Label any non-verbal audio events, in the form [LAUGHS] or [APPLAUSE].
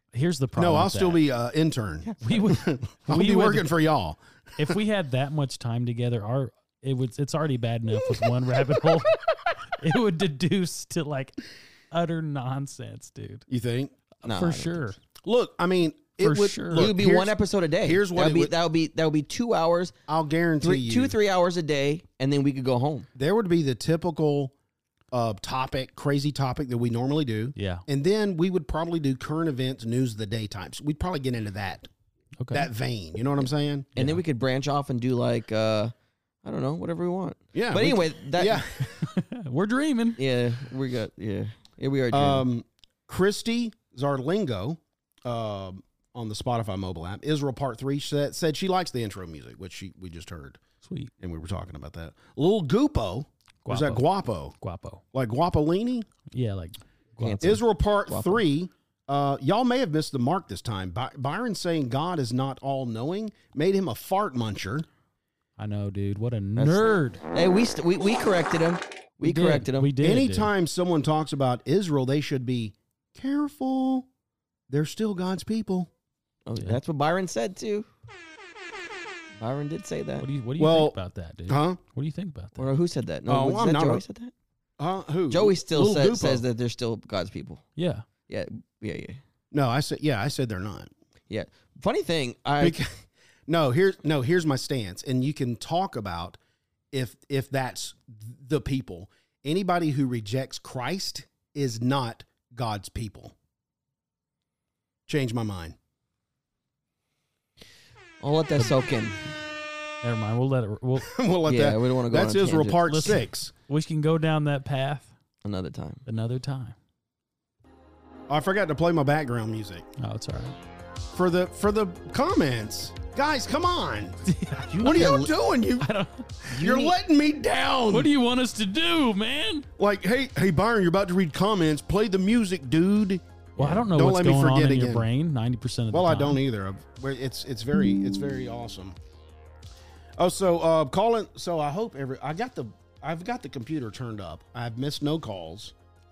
Here's the problem. no, I'll with still that. be uh, intern. We [LAUGHS] would, I'll we be would- working for y'all. if we had that much time together, our it was it's already bad enough with one rabbit [LAUGHS] hole. [LAUGHS] It would deduce to like utter nonsense, dude. You think? No, I For don't think sure. Look, I mean, it For would sure. look, it would be here's- one episode a day. here's what that'd it be. would- That'll be that'll be two hours, I'll guarantee three, you, two three hours a day, and then we could go home. there would be the typical uh, topic, crazy topic that we normally do. Yeah. And then we would probably do current events, news of the day types. We'd probably get into that Okay. that vein. You know what I'm saying? And then we could branch off and do like uh, I don't know, whatever we want. Yeah. but we- anyway, that yeah. yeah, We're dreaming. we got yeah, yeah we are. dreaming. Um, Christy Zarlingo um, on the Spotify mobile app, Israel Part 3 said, said she likes the intro music, which she, we just heard, Sweet. and we were talking about that. Lil Gupo, was that Guapo? Guapo. Like Guapolini? Yeah, like guapo. Can't say. Israel Part 3, uh, y'all may have missed the mark this time. By- Byron saying God is not all knowing made him a fart muncher. I know, dude. What a nerd. hey, we, st- we we corrected him. We, did. corrected him. We did. dude. Anytime someone talks about Israel, they should be careful. They're still God's people. Oh, That's what Byron said too. Byron did say that. What do you what do you Well, think about that, dude? Huh? What do you think about that? Or who said that? No, Oh, was well, I'm that not Joey a- said that. Huh? Who? Joey still Lil said, Gupo. says that they're still God's people. Yeah. Yeah, yeah, yeah, No, I said yeah, I said they're not. yeah. Funny thing, I Because, [LAUGHS] no, here's no, here's my stance, and you can talk about if if that's the people. Anybody who rejects Christ is not God's people. Change my mind. [LAUGHS] I'll let that soak in. Never mind. We'll let it we'll [LAUGHS] we'll let yeah, that. we don't want to go. That's on a Israel tangent. Part Listen. Six. we can go down that path another time. another time. Oh, I forgot to play my background music Oh, it's all right. for the for the comments. Guys, come [LAUGHS] on! You- What are you doing? You I don't, you're letting me down. what do you want us to do, man? like, hey, hey, Byron, you're about to read comments. Play the music, dude. Well, I don't know Don't what's let me going on forget in your again. brain 90% of the time. Well, I don't either. I've- where It's it's very it's very awesome. Oh, so uh, calling. So I hope every I got the I've got the computer turned up. I've missed no calls.